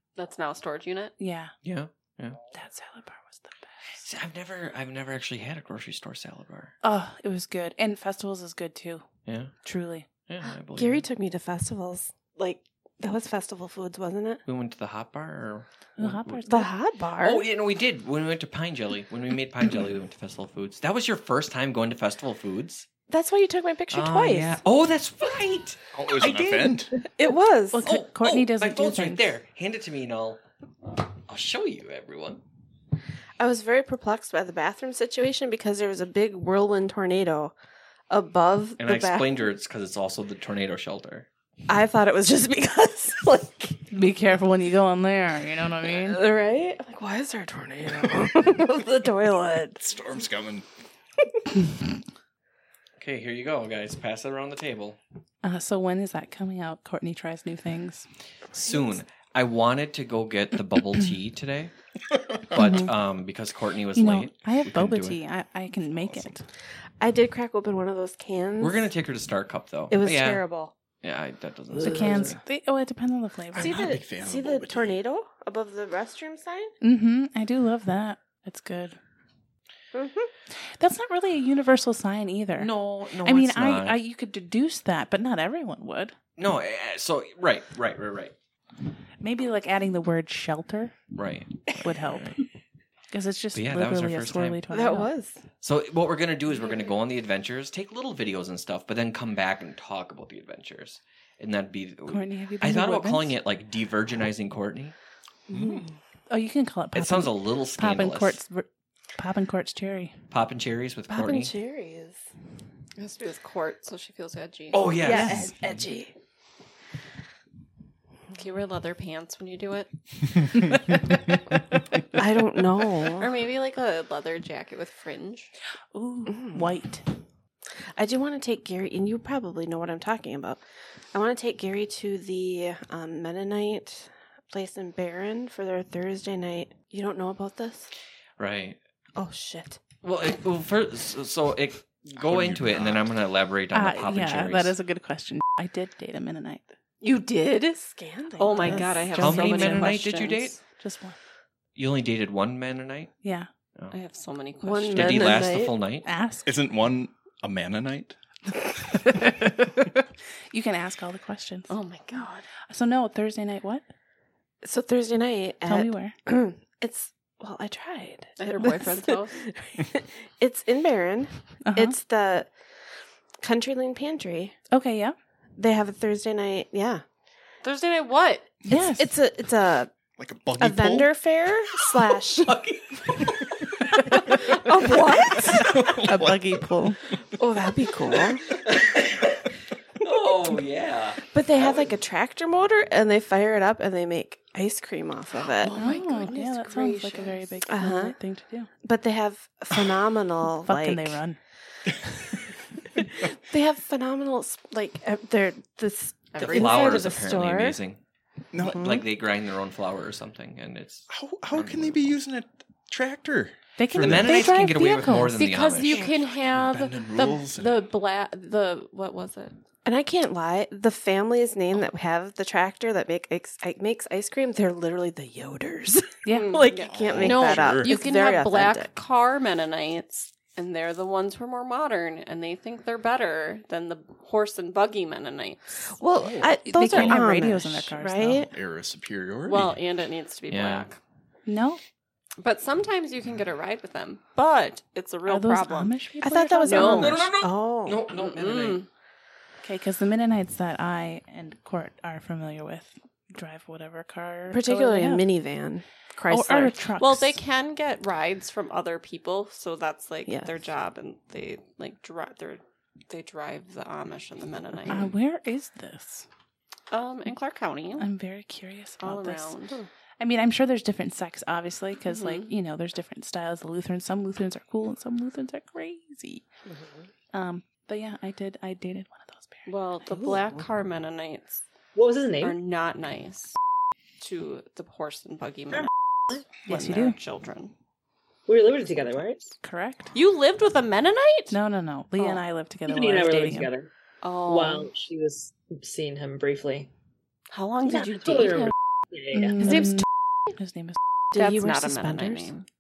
that's now a storage unit. Yeah, Yeah. that salad bar was the best. See, I've never I've never actually had a grocery store salad bar. Oh, it was good, and festivals is good too. Yeah. Truly, Yeah, I believe. Gary it. took me to festivals. Like that was festival foods, wasn't it? we went to the hot bar or The hot bar's The hot bar. Oh, yeah, no, we did. When we went to Pine Jelly, when we made Pine Jelly, we went to Festival Foods. That was your first time going to Festival Foods? That's why you took my picture Oh, twice. yeah. Oh, that's right. Oh, it was I an did. event. It was. Well, Oh, Courtney oh, doesn't my do phone's right things. there. Hand it to me and I'll I'll show you everyone. I was very perplexed by the bathroom situation because there was a big whirlwind tornado above And the I explained bathroom. to her it's because it's also the tornado shelter. I thought it was just because, like, be careful when you go in there. You know what I mean? right? I'm like, why is there a tornado above the toilet? Storm's coming. Okay, here you go, guys. Pass it around the table. Uh, so when is that coming out? Courtney tries new things. Soon. I wanted to go get the bubble tea today, but um, because Courtney was Mm-hmm. You know, late, I have we couldn't boba do it. tea. I, I can make it. I did crack open one of those cans. We're gonna take her to Star Cup though. It was yeah, terrible. Yeah, I, that doesn't. The surprise cans. me. They, oh, it depends on the flavor. I'm see not a the big fan of see the boba tea. tornado above the restroom sign? Mm-hmm. I do love that. It's good. Mm-hmm. That's not really a universal sign either. No, no. I mean, it's not. I, I you could deduce that, but not everyone would. no. eh, So right, right, right, right, Maybe like adding the word shelter right. would help because it's just But yeah, that was our literally a first time. swirly tornado. That was. So what we're gonna do is we're gonna go on the adventures, take little videos and stuff, but then come back and talk about the adventures, and that'd be. Courtney, have you I been to thought about Woodman's? calling it like de-virginizing Courtney. Oh, you can call it. Poppin', It sounds a little poppin' scandalous. quartz, poppin' quartz cherry. Poppin' cherries with Popping Courtney. cherries. It has to be with court, so she feels edgy. oh yes. Yeah, ed- edgy. Do you wear leather pants when you do it? I don't Or Oh. know. maybe like a leather jacket with fringe. Ooh, Mm. white. I do want to take Gary, and you probably know what I'm talking about. I want to take Gary to the um, Mennonite place in Barron for their Thursday night. You don't know about this? Right. Oh shit! Well, it, well first, so, so it How go do you into it, and then not? I'm gonna elaborate on Uh, the poppin' yeah, cherries. that is a good question. I did date a Mennonite. You did scandal. Oh my Yes. god, I have How so many many Mennonite questions. did you date? Just one. You only dated one man a night. Yeah. I have so many One questions. Did he Mennonite. last the full night? Ask. Isn't one a Mannonite? you can ask all the questions. Oh my god. So no, Thursday night what? So Thursday night at Tell me where. it's well, I tried At her boyfriend's house? it's in Barron. Uh-huh. It's the Country Lane Pantry. okay, yeah. They have a Thursday night. Yeah, Thursday night what? Yes. it's a it's a Like a buggy a pole? vendor fair slash a what? a buggy pull. Oh, that'd be cool. oh yeah. But they have like a tractor motor and they fire it up and they make ice cream off of it. Oh my goodness Yeah, that sounds like a very big Uh-huh. Mennonite thing to do. But they have phenomenal Fuck can like they run? they have phenomenal s- like uh, they're this The Inside flour of is the apparently store. amazing. No, Like they grind their own flour or something, and it's how, how can they be using a tractor? They can. the they Mennonites drive can get away with vehicles. more than Because the Amish. you can have Bending the rules and- the black the what was it? and I can't lie, the family's name that have the tractor that make ex- i- makes ice cream, they're literally the Yoders. Yeah. like you can't make No, that sure. up. you It's can very have black authentic. car Mennonites, and they're the ones who are more modern, and they think they're better than the horse and buggy Mennonites. Well, I, They those are can't have Amish, radios in their cars, though. right? Era superiority. Well, and it needs to be Yeah. black. No. But sometimes you can get a ride with them, but it's a real Are those problem. Amish people I thought that was No. Amish. No, no, no, no. Oh, no, no, Mennonite. Mm-mm. Okay, because the Mennonites that I and Court are familiar with drive whatever car, particularly a color they minivan. have. Chrysler. or, or trucks. Well, they can get rides from other people, so that's like Yes. their job, and they like drive their they drive the Amish and the Mennonite. Uh, where is this? um, in Clark County, I'm very curious all about this. around. I mean, I'm sure there's different sects, obviously, because Mhm. like you know, there's different styles. of Lutherans, some Lutherans are cool, and some Lutherans are crazy. Mm-hmm. Um, but yeah, I did. I dated one of those parents. Well, the Ooh. Black Car Mennonites What was his are name? not nice to the horse and buggy men. Yes, you do. Children. We were living together, right? Correct? You lived with a Mennonite? No, no, no. Leah Oh. and I lived together. Tiffany while and I I was were dating living him. together Oh, Wow, she was seeing him briefly. How long did Yeah, you I totally date him? remember. Yeah, yeah, yeah. Mm. His name's. Mm. His name is. Did That's he wear not a Mennonite suspenders? name.